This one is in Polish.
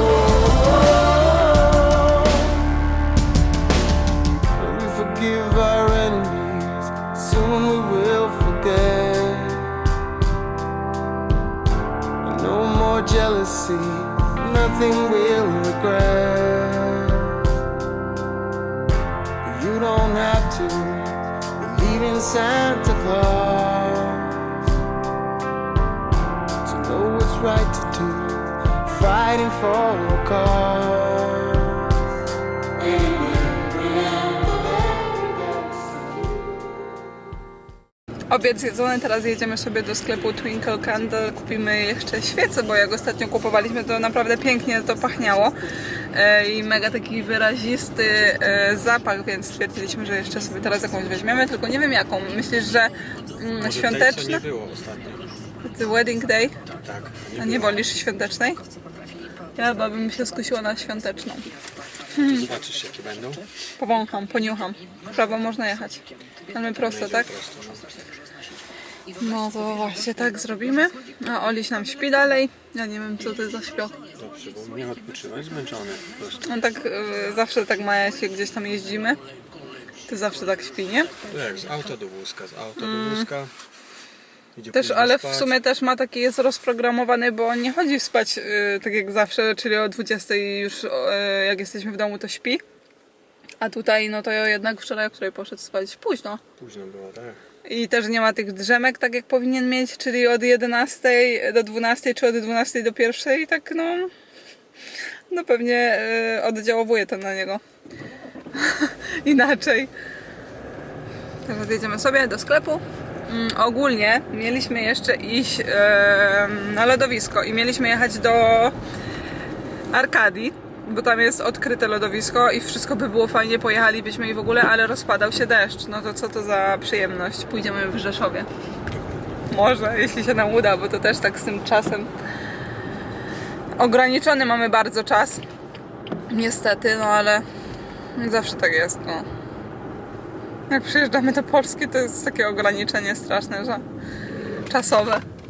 Jealousy, nothing we'll regret. You don't have to believe in Santa Claus to know what's right to do, fighting for a cause. Obiad zjedzony, teraz jedziemy sobie do sklepu Twinkle Candle, kupimy jeszcze świece, bo jak ostatnio kupowaliśmy, to naprawdę pięknie to pachniało E, i mega taki wyrazisty e, zapach, więc stwierdziliśmy, że jeszcze sobie teraz jakąś weźmiemy, tylko nie wiem jaką. Myślisz, że mm, Tej, świąteczna? nie było ostatnio. The Wedding Day? Tak. A nie wolisz świątecznej? Ja chyba bym się skusiła na świąteczną. Zobaczysz jakie będą. Powącham, poniucham. Prawo można jechać. Mamy prosto, tak? No to właśnie tak zrobimy. A Oliś nam śpi dalej. Ja nie wiem co to jest za śpioch. Dobrze, bo nie odpoczywać, zmęczony po prostu. On tak y, zawsze tak ma, jak się gdzieś tam jeździmy. To zawsze tak śpi, nie? To jak z auta do wózka, z auta do wózka. Idzie. Też, ale w spać. sumie też ma taki, jest rozprogramowany, bo on nie chodzi spać y, tak jak zawsze, czyli o 20 już y, jak jesteśmy w domu to śpi. A tutaj no to jednak wczoraj, o której poszedł spać późno. Późno było, tak. I też nie ma tych drzemek tak jak powinien mieć, czyli od 11 do 12 czy od 12 do 1 i tak no no pewnie y, oddziałowuje to na niego inaczej. Teraz jedziemy sobie do sklepu. Mm, ogólnie mieliśmy jeszcze iść na lodowisko i mieliśmy jechać do Arkadii, bo tam jest odkryte lodowisko i wszystko by było fajnie, pojechalibyśmy i w ogóle, ale rozpadał się deszcz. No to co to za przyjemność? Pójdziemy w Rzeszowie. Może, jeśli się nam uda, bo to też tak z tym czasem ograniczony mamy bardzo czas. Niestety, no ale zawsze tak jest, no. Jak przyjeżdżamy do Polski, to jest takie ograniczenie straszne, że czasowe.